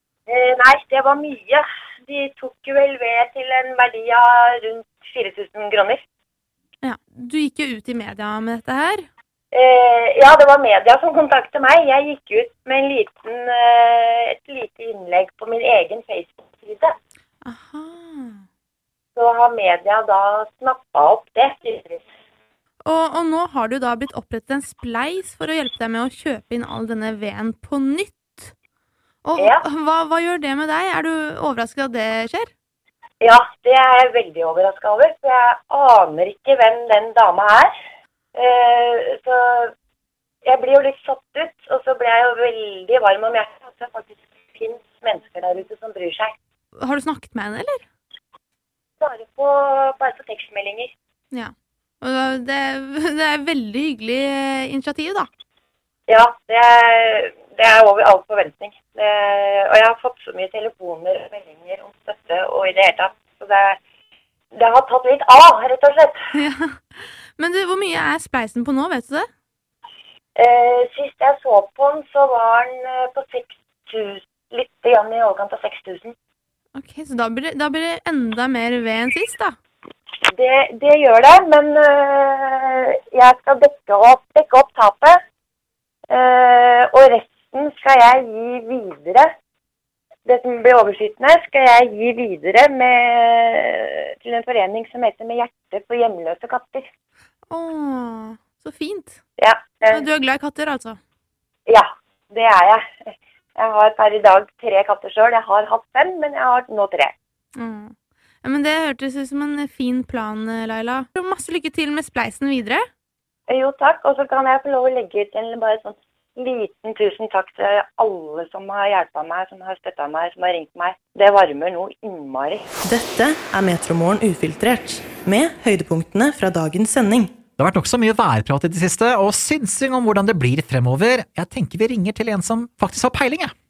Eh, nei, det var mye. De tok jo vel ved til en verdi av rundt 4000 kroner. Ja, du gikk jo ut i media med dette her. Eh, ja, det var media som kontaktet meg. Jeg gikk ut med en liten, eh, et lite innlegg på min egen Facebook-side. Aha. Så har media da snappa opp det. tydeligvis. Og, og nå har du da blitt opprettet en spleis for å hjelpe deg med å kjøpe inn all denne veden på nytt. Og Ja. hva, hva gjør det med deg? Er du overrasket at det skjer? Ja, det er jeg veldig overraska over, for jeg aner ikke hvem den dama er. Eh, så jeg blir jo litt satt ut, og så ble jeg jo veldig varm om hjertet at det faktisk fins mennesker der ute som bryr seg. Har du snakket med henne, eller? Bare på, bare på tekstmeldinger. Ja. Og Det, det er veldig hyggelig eh, initiativ, da. Ja, det er, det er over all forventning. Eh, og jeg har fått så mye telefoner og meldinger om støtte og i det hele tatt. Så det, det har tatt litt av, rett og slett. Ja. Men du, hvor mye er spleisen på nå, vet du det? Eh, sist jeg så på den, så var den eh, på 6000, litt grann i overkant av 6000. Ok, Så da blir det, da blir det enda mer ved enn sist, da. Det, det gjør det, men eh, jeg skal dekke opp, dekke opp tapet. Eh, og resten skal jeg gi videre. Det som blir overskytende, skal jeg gi videre med, til en forening som heter Med hjertet for hjemløse katter. Åh, så fint. Ja, eh, Du er glad i katter, altså? Ja, det er jeg. Jeg har per i dag tre katter sjøl. Jeg har hatt fem, men jeg har nå tre. Åh. Ja, men Det hørtes ut som en fin plan, eh, Laila. Og Masse lykke til med spleisen videre. Jo, takk. Og så kan jeg få lov å legge ut en bare sånn liten tusen takk til alle som har hjulpet meg, som har støtta meg, som har ringt meg. Det varmer noe innmari. Dette er Metromorgen ufiltrert, med høydepunktene fra dagens sending. Det har vært nokså mye værprat i det siste, og synsing om hvordan det blir fremover. Jeg tenker vi ringer til en som faktisk har peiling, jeg.